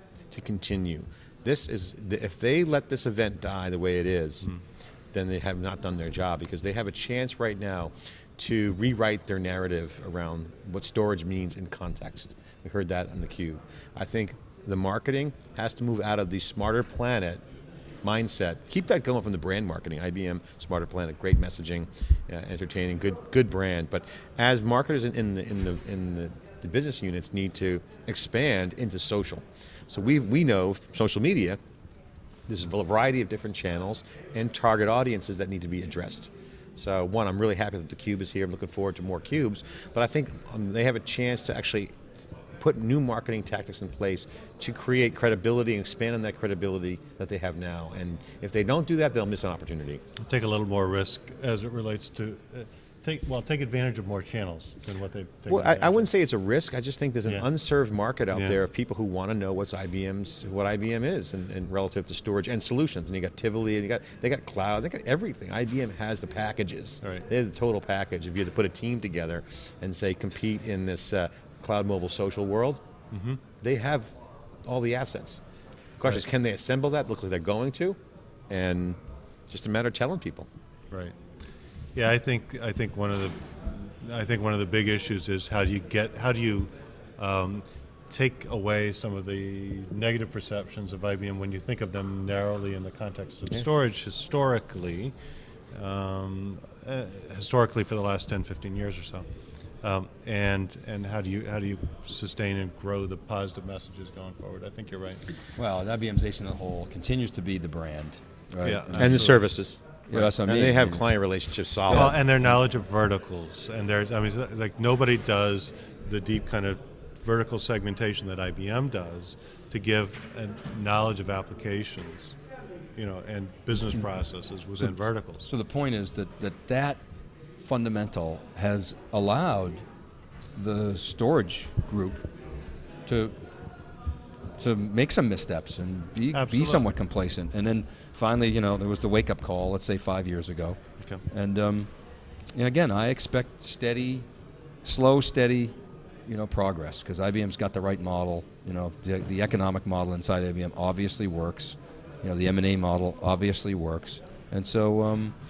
to continue. This is if they let this event die the way it is, then they have not done their job because they have a chance right now to rewrite their narrative around what storage means in context. We heard that on the cube. I think the marketing has to move out of the smarter planet mindset. Keep that going from the brand marketing. IBM Smarter Planet, great messaging, uh, entertaining, good good brand. But as marketers in, in the in the in the the business units need to expand into social. So we we know social media there's a variety of different channels and target audiences that need to be addressed. So one, I'm really happy that the Cube is here. I'm looking forward to more Cubes. But I think um, they have a chance to actually put new marketing tactics in place to create credibility and expand on that credibility that they have now. And if they don't do that, they'll miss an opportunity. Take a little more risk as it relates to, uh, take well, take advantage of more channels than what they've. taken Well, I, I wouldn't say it's a risk. I just think there's an Yeah. unserved market out Yeah. there of people who want to know what's IBM's what IBM is and, and relative to storage and solutions. And you got Tivoli, and you got they got cloud, they got everything. IBM has the packages. Right. They have the total package. If you had to put a team together and say compete in this uh, cloud mobile social world, Mm-hmm. they have all the assets. The question is, can they assemble that? Looks like they're going to, and just a matter of telling people. Right. Yeah, I think I think one of the I think one of the big issues is how do you get how do you um, take away some of the negative perceptions of IBM when you think of them narrowly in the context of Yeah. storage historically, um, uh, historically for the last 10, 15 years or so. Um, and and how do you how do you sustain and grow the positive messages going forward? I think you're right. Well, IBM's ace in the hole continues to be the brand, right? Yeah. And Absolutely. the services. Yeah, that's what I and mean. they have client relationships solid. Well, and their knowledge of verticals, and there's, I mean, like nobody does the deep kind of vertical segmentation that IBM does to give a knowledge of applications, you know, and business processes within verticals. So the point is that that, that fundamental has allowed the storage group to to make some missteps and be, be somewhat complacent. And then finally, you know, there was the wake up call, let's say five years ago. Okay. And um, you know, again, I expect steady, slow, steady, you know, progress because IBM's got the right model. You know, the, the economic model inside IBM obviously works. You know, the M and A model obviously works. And so, um,